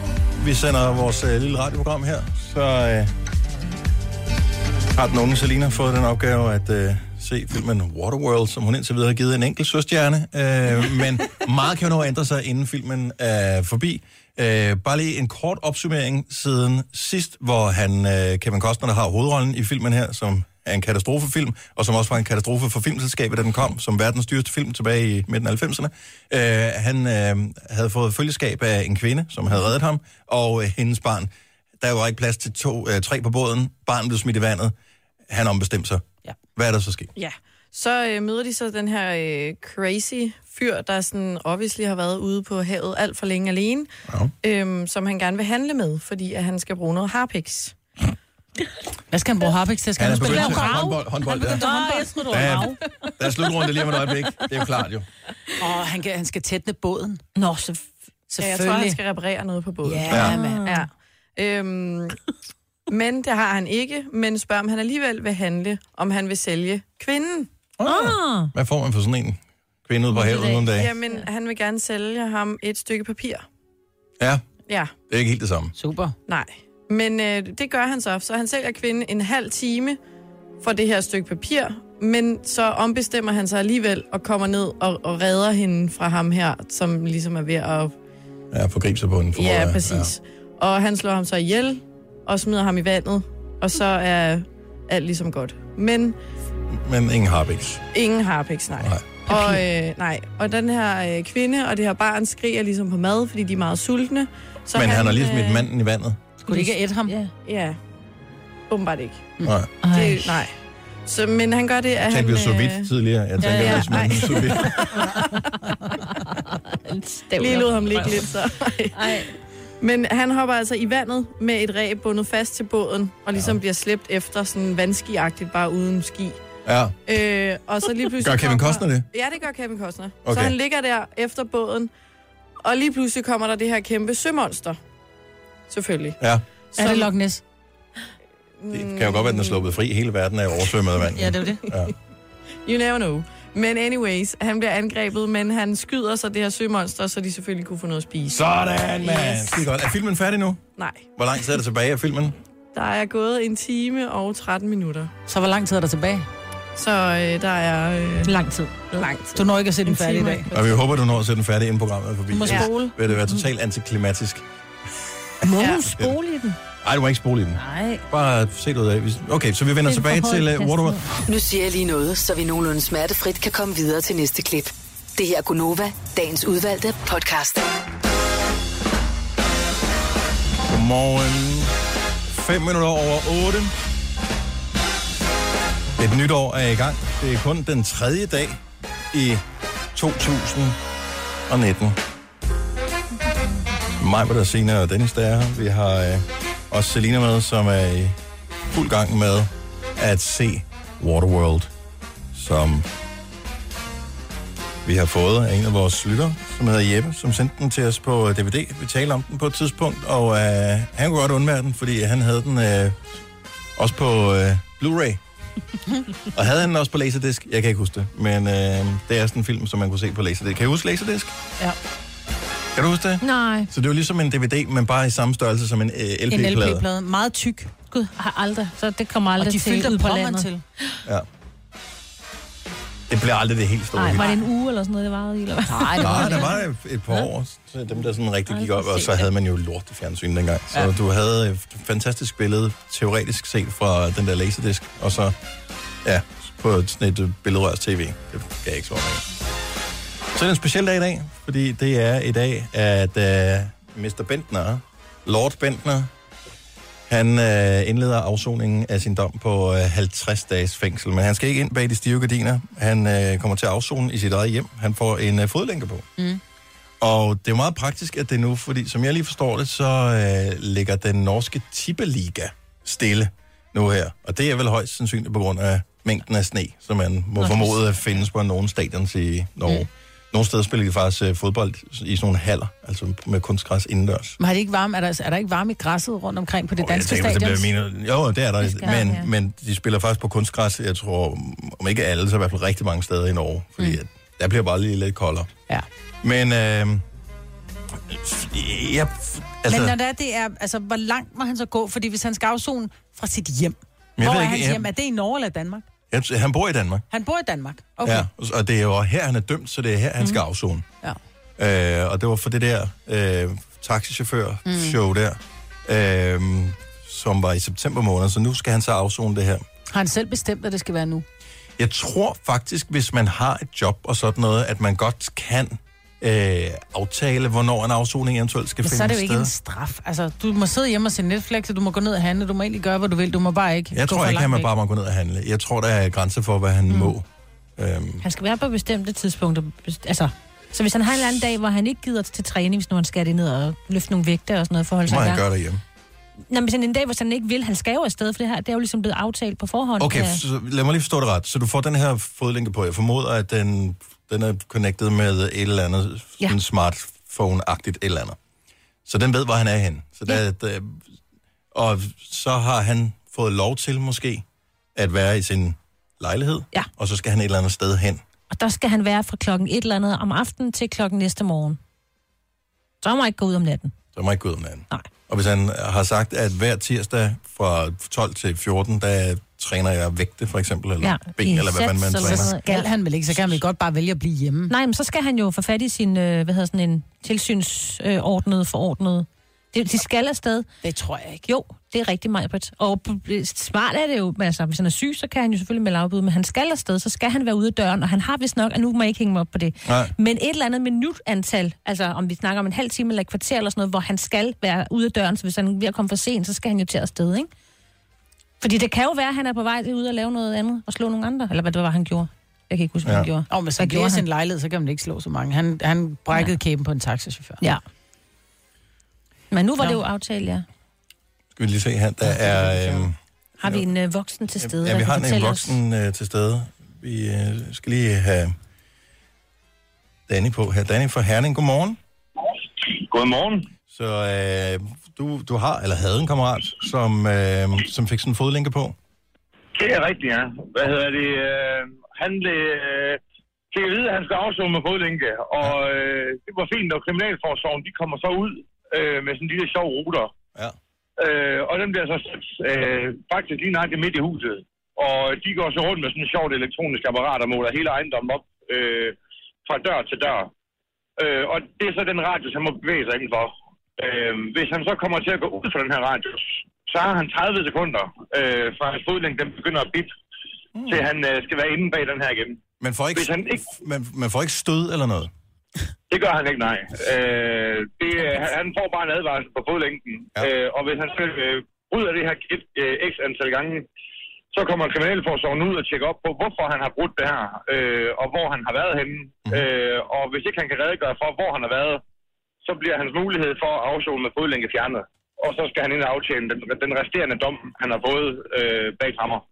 øh, vi sender vores øh, lille radioprogram her, så øh, har den unge Selina fået den opgave at øh, se filmen Waterworld, som hun indtil videre har givet en enkelt søstjerne. Øh, men meget kan jo nå at ændre sig, inden filmen er forbi. Øh, bare lige en kort opsummering siden sidst, hvor han, øh, Kevin Costner, der har hovedrollen i filmen her, som er en katastrofefilm, og som også var en katastrofe for filmselskabet, da den kom, som verdens dyreste film tilbage i midten af 90'erne. Øh, han øh, havde fået følgeskab af en kvinde, som havde reddet ham, og øh, hendes barn. Der var ikke plads til to, øh, tre på båden. Barnet blev smidt i vandet. Han ombestemte sig. Ja. Hvad er der så sket? Ja. Så øh, møder de så den her øh, crazy fyr, der sådan obviously har været ude på havet alt for længe alene, ja. øhm, som han gerne vil handle med, fordi at han skal bruge noget harpiks. Hvad skal han bruge harpiks til? Skal Han han, er spille begyndt til rav? håndbold. håndbold Han begyndte at ja. håndbold. Der er, der er slutrunde lige om et øjeblik. Det er jo klart jo. Åh, han, kan, han skal tætne båden. Nå, så Ja, jeg selvfølgelig. tror, han skal reparere noget på båden. Ja, Ja. mand. Ja. Øhm, men det har han ikke, men spørger, om han alligevel vil handle, om han vil sælge kvinden. Ah. Hvad får man for sådan en kvinde ude på havet nogle dage? Jamen, han vil gerne sælge ham et stykke papir. Ja, Ja, det er ikke helt det samme. Super. nej. Men øh, det gør han så. Så han sælger kvinden en halv time for det her stykke papir, men så ombestemmer han sig alligevel og kommer ned og, og redder hende fra ham her, som ligesom er ved at... Ja, forgribe sig på en forråder. Ja, præcis. Ja. Og han slår ham så ihjel og smider ham i vandet, og så er alt ligesom godt. Men Men ingen harpiks. Ingen harpiks, nej. nej. Og, øh, nej. og den her øh, kvinde og det her barn skriger ligesom på mad, fordi de er meget sultne. øh, Så Men han har ligesom lige øh, smidt manden i vandet. Skulle de ikke have et ham? Ja. Ja, åbenbart ikke. Mm. Nej. Det, nej. Så, men han gør det, at Jeg han... tænkte jo så øh, vidt tidligere. Jeg tænker, ja, hvis man ej. så vidt. Lige lod ham ligge lidt, så. Ej. Men han hopper altså i vandet med et ræb bundet fast til båden, og ligesom ja. bliver slæbt efter sådan vandskiagtigt, bare uden ski. Ja. Øh, og så lige pludselig Gør Kevin kommer- Costner det? Ja, det gør Kevin Costner. Okay. Så Okay. han ligger der efter båden, og lige pludselig kommer der det her kæmpe sømonster. Selvfølgelig. ja. Er det Loch Ness? Det kan jo godt være, at den er sluppet fri. Hele verden er jo oversvømmet af vand. Ja, det er jo det. Ja. You never know. Men anyways, han bliver angrebet, men han skyder så det her sømonster, så de selvfølgelig kunne få noget at spise. Sådan, mand! Yes. Er filmen færdig nu? Nej. Hvor lang tid er det tilbage af filmen? Der er gået en time og 13 minutter. Så hvor lang tid er der tilbage? Så øh, der er... Øh, lang tid. Lang tid. Du når ikke at se den En færdig i time dag. Og vi håber, du når at sætte den færdig, inden programmet er forbi. Du må Ellers spole. Vil det være totalt antiklimatisk? Må ja. spole i den? Nej, du må ikke spole i den. Nej. Bare se det ud af. Hvis- Okay, så vi vender tilbage til uh, Waterworld. Nu siger jeg lige noget, så vi nogenlunde smertefrit kan komme videre til næste klip. Det her er Gunova, dagens udvalgte podcast. Godmorgen. 5 minutter over 8. Et nyt år er i gang. Det er kun den tredje dag i 2019. Mig, der Sina og Dennis, der er her. Vi har øh, også Selina med, som er i fuld gang med at se Waterworld, som vi har fået af en af vores lytter, som hedder Jeppe, som sendte den til os på øh, DVD. Vi talte om den på et tidspunkt, og øh, han kunne godt undvære den, fordi han havde den øh, også på øh, Blu-ray. og havde han den også på Laserdisc? Jeg kan ikke huske det, men øh, det er sådan en film, som man kunne se på Laserdisc. Kan I huske Laserdisc? Ja. Kan du huske det? Nej. Så det var ligesom en DVD, men bare i samme størrelse som en øh, LP-plade. En LP-plade. Meget tyk. Gud, har aldrig. Så det kommer aldrig Og de til fyldte ude på pommeren landet. til. Ja. Det blev aldrig det helt store Nej, hit. var det en uge eller sådan noget, det varede i? Eller? hvad? Nej, Ah, der var et- et par år, så dem der sådan rigtig gik op, og så havde man jo lort i fjernsyn dengang. Så Ja. ja. du havde et fantastisk billede, teoretisk set, fra den der laserdisk, og så, ja, på et- sådan et øh, billedrørs tv. Det kan jeg ikke svare med. Så er det en speciel dag i dag, fordi det er i dag, at uh, Mr. Bentner, Lord Bentner, han øh, indleder afsoningen af sin dom på øh, 50 dages fængsel, men han skal ikke ind bag de stive gardiner. Han øh, kommer til at afzone i sit eget hjem. Han får en øh, fodlænke på. Mm. Og det er jo meget praktisk, at det er nu, fordi som jeg lige forstår det, så øh, ligger den norske Tippeliga stille nu her. Og det er vel højst sandsynligt på grund af mængden af sne, som man må Nå, formode at findes på nogle stadions i Norge. Mm. Nogle steder spiller de faktisk øh, fodbold i sådan nogle haller, altså med kunstgræs indendørs. Men har de ikke varme? Er der, er der ikke varme i græsset rundt omkring på det danske jeg tænker, stadion? hvis det bliver mine... Jo, det er der. skal men, der, ja. men de spiller faktisk på kunstgræs, jeg tror, om ikke alle, så i hvert fald rigtig mange steder i Norge. Fordi mm. der bliver bare lige lidt koldere. Ja. Men øh, jeg, Altså... altså, Men når det er, det er, altså, hvor langt må han så gå? Fordi hvis han skal afzone fra sit hjem, jeg hvor ved er ikke, hans jeg- hjem? Er det i Norge eller Danmark? jeg, han bor i Danmark. Han bor i Danmark. Okay. Mhm. Ja, og det er jo her, han er dømt, så det er her, han skal afzone. Ja. Øh, og det var for det der øh, taxichauffør-show Mm. der, øh, som var i september måned, så nu skal han så afzone det her. Har han selv bestemt, at det skal være nu? Jeg tror faktisk, hvis man har et job og sådan noget, at man godt kan øh, aftale, hvornår en afsoning eventuelt skal Men finde så er det jo ikke en sted. straf. Altså, du må sidde hjemme og se Netflix, og du må gå ned og handle. Du må egentlig gøre, hvad du vil. Du må bare ikke Jeg gå tror for ikke, langt at man væk. bare må gå ned og handle. Jeg tror, der er grænser for, hvad han mm. må. Øhm, Han skal være på bestemte tidspunkter. Best- Altså, så hvis han har en eller anden dag, hvor han ikke gider til træning, hvis nu han skal det ned og løfte nogle vægte og sådan noget for at holde må sig i han gang. gøre derhjemme. Nå, men sådan en dag, hvor han ikke vil, han skal jo afsted, for det her, det er jo ligesom blevet aftalt på forhånd. Okay, Ja. så lad mig lige forstå det ret. Så du får den her fodlænke på. Jeg formoder, at den, den er connected med et eller andet Ja. ja. en smartphone-agtigt et eller andet. Så den ved, hvor han er henne. Så der, der, og så har han fået lov til måske at være i sin lejlighed, Ja. og så skal han et eller andet sted hen. Og der skal han være fra klokken et eller andet om aftenen til klokken næste morgen. Så må han ikke gå ud om natten. Så må jeg ikke gå ud med anden. Nej. Og hvis han har sagt, at hver tirsdag fra 12 til 14, der træner jeg vægte, for eksempel, eller ja, ben, eller hvad fanden man træner. Så skal han vel ikke, så kan han vel godt bare vælge at blive hjemme. Nej, men så skal han jo få fat i sin, øh, hvad hedder sådan en, tilsynsordnet, forordnet. De, de skal afsted. Det tror jeg ikke. Jo, det er rigtig meget. Og p- smart er det jo, men altså, hvis han er syg, så kan han jo selvfølgelig melde afbud, men han skal afsted, så skal han være ude af døren, og han har vist nok, og nu må jeg ikke hænge mig op på det. Nej. Men et eller andet minutantal, altså om vi snakker om en halv time eller et kvarter eller sådan noget, hvor han skal være ude af døren, så hvis han er ved at komme for sent, så skal han jo til afsted, ikke? Fordi det kan jo være, at han er på vej ud og lave noget andet og slå nogle andre, eller hvad det var, han gjorde. Jeg kan ikke huske, hvad han gjorde. Og hvis Hvad han bliver i gjorde sin lejlighed, så kan man ikke slå så mange. Han, han brækkede ja. kæben på en taxichauffør. Ja. Men nu var Nå. det jo aftalt, ja. Skal vi lige se her. Der er... Øh, Har vi en øh, voksen til stede? Ja, der vi kan har en fortælle os- voksen øh, til stede. Vi øh, skal lige have Danny på her. Danny fra Herning, godmorgen. Godmorgen. Så øh, du, du har, eller havde en kammerat, som, øh, som fik sådan en fodlænke på. Det er rigtigt, ja. Hvad hedder det? Øh, han blev... Øh, fik at vide, at han skal afzone med fodlænke, og øh, det var fint, når Kriminalforsorgen de kommer så ud øh, med sådan en lille sjov ruter. Ja. Øh, og den bliver så søgt, øh, faktisk lige nøjagtigt midt i huset. Og de går så rundt med sådan et sjovt elektronisk apparat og måler hele ejendommen op øh, fra dør til dør. Øh, og det er så den radio, som må bevæge sig indenfor. Øh, hvis han så kommer til at gå ud fra den her radio, så har han 30 sekunder øh, fra hans fodlænge, den begynder at bip, mm. til han øh, skal være inde bag den her igen. Man får ikke, Hvis han ikke man, man får ikke stød eller noget. det gør han ikke, nej. Øh, det, øh, han- han får bare en advarsel på fodlængden. Ja. Øh, og hvis han så øh, bryder det her kit øh, x antal gange, så kommer kriminalforsorgen ud og tjekker op på, hvorfor han har brudt det her, øh, og hvor han har været henne. Mm. Øh, og hvis ikke han kan redegøre for, hvor han har været, så bliver hans mulighed for at afzone med fodlænke fjernet. Og så skal han ind og aftjene den, den resterende dom, han har fået øh, bag fremmer.